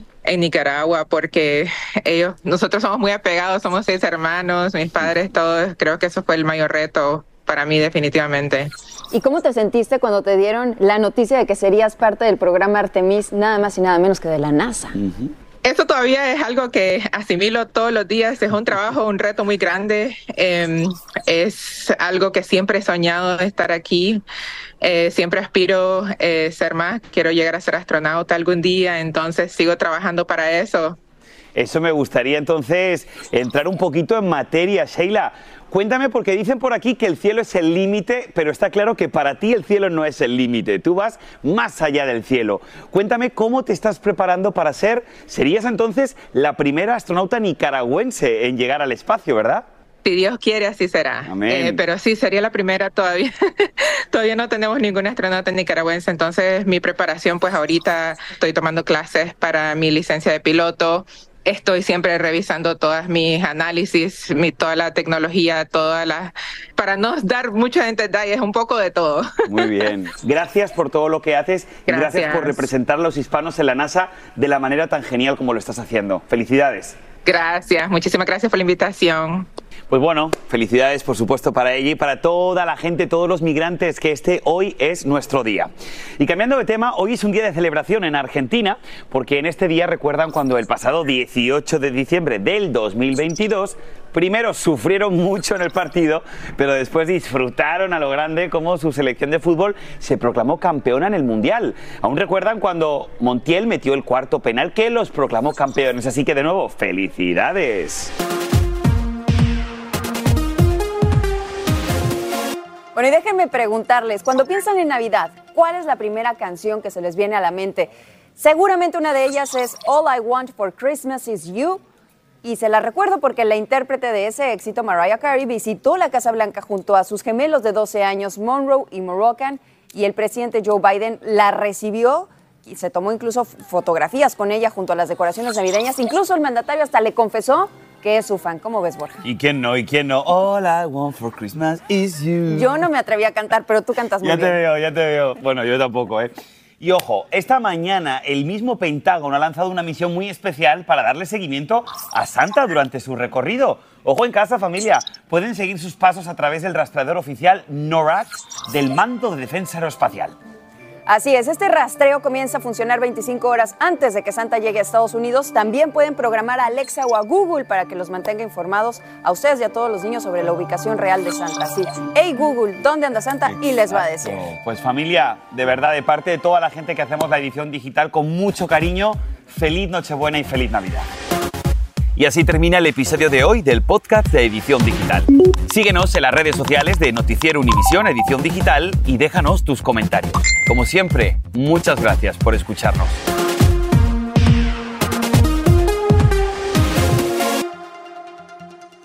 en Nicaragua porque ellos, nosotros somos muy apegados, somos seis hermanos, mis padres, todos, creo que eso fue el mayor reto para mí definitivamente. ¿Y cómo te sentiste cuando te dieron la noticia de que serías parte del programa Artemis, nada más y nada menos que de la NASA? Eso todavía es algo que asimilo todos los días, es un trabajo, un reto muy grande, eh, es algo que siempre he soñado de estar aquí, eh, siempre aspiro eh, ser más, quiero llegar a ser astronauta algún día, entonces sigo trabajando para eso. Eso me gustaría entonces entrar un poquito en materia, Sheila. Cuéntame porque dicen por aquí que el cielo es el límite, pero está claro que para ti el cielo no es el límite, tú vas más allá del cielo. Cuéntame cómo te estás preparando para ser, serías entonces la primera astronauta nicaragüense en llegar al espacio, ¿verdad? Si Dios quiere, así será. Amén. Eh, pero sí, sería la primera todavía. todavía no tenemos ningún astronauta nicaragüense, entonces mi preparación, pues ahorita estoy tomando clases para mi licencia de piloto. Estoy siempre revisando todas mis análisis, mi, toda la tecnología, todas las... Para no dar muchos detalles, un poco de todo. Muy bien. Gracias por todo lo que haces y gracias Gracias. por representar a los hispanos en la NASA de la manera tan genial como lo estás haciendo. Felicidades. Gracias, muchísimas gracias por la invitación. Pues bueno, felicidades por supuesto para ella y para toda la gente, todos los migrantes, que este hoy es nuestro día. Y cambiando de tema, hoy es un día de celebración en Argentina, porque en este día recuerdan cuando el pasado 18 de diciembre del 2022, primero sufrieron mucho en el partido, pero después disfrutaron a lo grande como su selección de fútbol se proclamó campeona en el Mundial. Aún recuerdan cuando Montiel metió el cuarto penal que los proclamó campeones, así que de nuevo, felicidades. Bueno, y déjenme preguntarles, cuando piensan en Navidad, ¿cuál es la primera canción que se les viene a la mente? Seguramente una de ellas es All I Want for Christmas is You. Y se la recuerdo porque la intérprete de ese éxito, Mariah Carey, visitó la Casa Blanca junto a sus gemelos de 12 años, Monroe y Moroccan, y el presidente Joe Biden la recibió y se tomó incluso fotografías con ella junto a las decoraciones navideñas. Incluso el mandatario hasta le confesó que es su fan. ¿Cómo ves, Borja? ¿Y quién no? ¿Y quién no? All I want for Christmas is you. Yo no me atreví a cantar, pero tú cantas muy ya bien. Ya te veo, ya te veo. Bueno, yo tampoco, ¿eh? Y ojo, esta mañana el mismo Pentágono ha lanzado una misión muy especial para darle seguimiento a Santa durante su recorrido. Ojo en casa, familia. Pueden seguir sus pasos a través del rastreador oficial NORAD del Mando de Defensa Aeroespacial. Así es, este rastreo comienza a funcionar 25 horas antes de que Santa llegue a Estados Unidos. También pueden programar a Alexa o a Google para que los mantenga informados a ustedes y a todos los niños sobre la ubicación real de Santa. Así, hey Google, ¿dónde anda Santa? Y les va a decir. Pues familia, de verdad, de parte de toda la gente que hacemos la edición digital, con mucho cariño, feliz Nochebuena y feliz Navidad. Y así termina el episodio de hoy del podcast de Edición Digital. Síguenos en las redes sociales de Noticiero Univisión Edición Digital y déjanos tus comentarios. Como siempre, muchas gracias por escucharnos.